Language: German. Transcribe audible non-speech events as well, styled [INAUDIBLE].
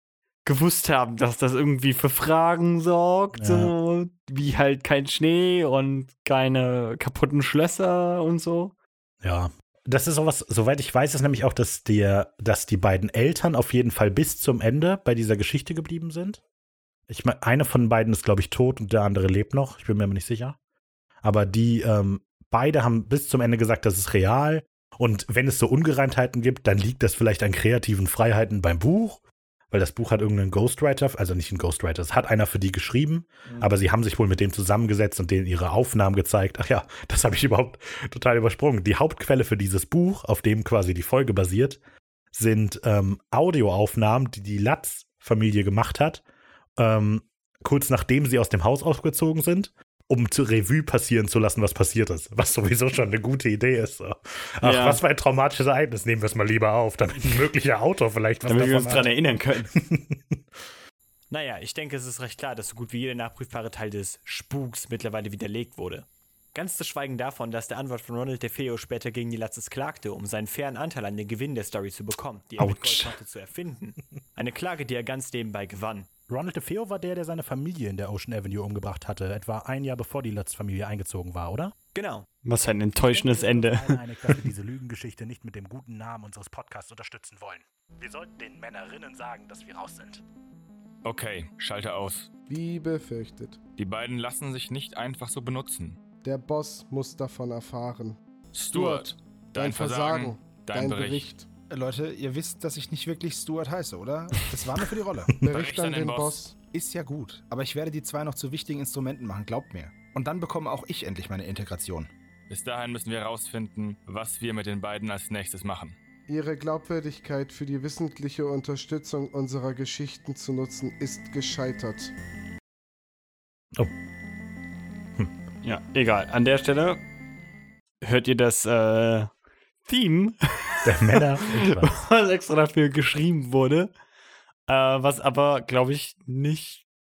gewusst haben, dass das irgendwie für Fragen sorgt, Ja. so, wie halt kein Schnee und keine kaputten Schlösser und so. Ja. Das ist sowas, soweit ich weiß, ist nämlich auch, dass, der, dass die beiden Eltern auf jeden Fall bis zum Ende bei dieser Geschichte geblieben sind. Ich meine, eine von beiden ist, glaube ich, tot und der andere lebt noch. Ich bin mir aber nicht sicher. Aber die, ähm, beide haben bis zum Ende gesagt, das ist real. Und wenn es so Ungereimtheiten gibt, dann liegt das vielleicht an kreativen Freiheiten beim Buch. Weil das Buch hat irgendeinen Ghostwriter, also nicht einen Ghostwriter, es hat einer für die geschrieben, Mhm. aber sie haben sich wohl mit dem zusammengesetzt und denen ihre Aufnahmen gezeigt. Ach ja, das habe ich überhaupt total übersprungen. Die Hauptquelle für dieses Buch, auf dem quasi die Folge basiert, sind ähm, Audioaufnahmen, die die Latz-Familie gemacht hat, ähm, kurz nachdem sie aus dem Haus ausgezogen sind, um zur Revue passieren zu lassen, was passiert ist. Was sowieso schon eine gute Idee ist. so. Ach, Ja. was für ein traumatisches Ereignis. Nehmen wir es mal lieber auf, damit ein möglicher Autor vielleicht was Damit wir uns davon dran hat. erinnern [LAUGHS] können. Naja, ich denke, es ist recht klar, dass so gut wie jeder nachprüfbare Teil des Spuks mittlerweile widerlegt wurde. Ganz zu schweigen davon, dass der Anwalt von Ronald DeFeo später gegen die Latzes klagte, um seinen fairen Anteil an den Gewinn der Story zu bekommen, die er mit Autsch. Gold machte, zu erfinden. Eine Klage, die er ganz nebenbei gewann. Ronald DeFeo war der, der seine Familie in der Ocean Avenue umgebracht hatte, etwa ein Jahr bevor die Lutz-Familie eingezogenes war, oder? Genau. Was halt ein enttäuschendes Ende. [LAUGHS] einig, dass wir diese Lügengeschichte nicht mit dem guten Namen unseres Podcasts unterstützen wollen. Wir sollten den Männerinnen sagen, dass wir raus sind. Okay, schalte aus. Wie befürchtet. Die beiden lassen sich nicht einfach so benutzen. Der Boss muss davon erfahren. Stuart, dein, Versagen, dein, Bericht. Äh, Leute, ihr wisst, dass ich nicht wirklich Stuart heiße, oder? Das war nur für die Rolle. Bericht an den Boss. Ist ja gut, aber ich werde die zwei noch zu wichtigen Instrumenten machen, glaubt mir. Und dann bekomme auch ich endlich meine Integration. Bis dahin müssen wir herausfinden, was wir mit den beiden als nächstes machen. Ihre Glaubwürdigkeit für die wissentliche Unterstützung unserer Geschichten zu nutzen, ist gescheitert. Ja, egal. An der Stelle hört ihr das äh, Theme, Der [LAUGHS] Männer. was extra dafür geschrieben wurde, äh, was aber, glaube ich, nicht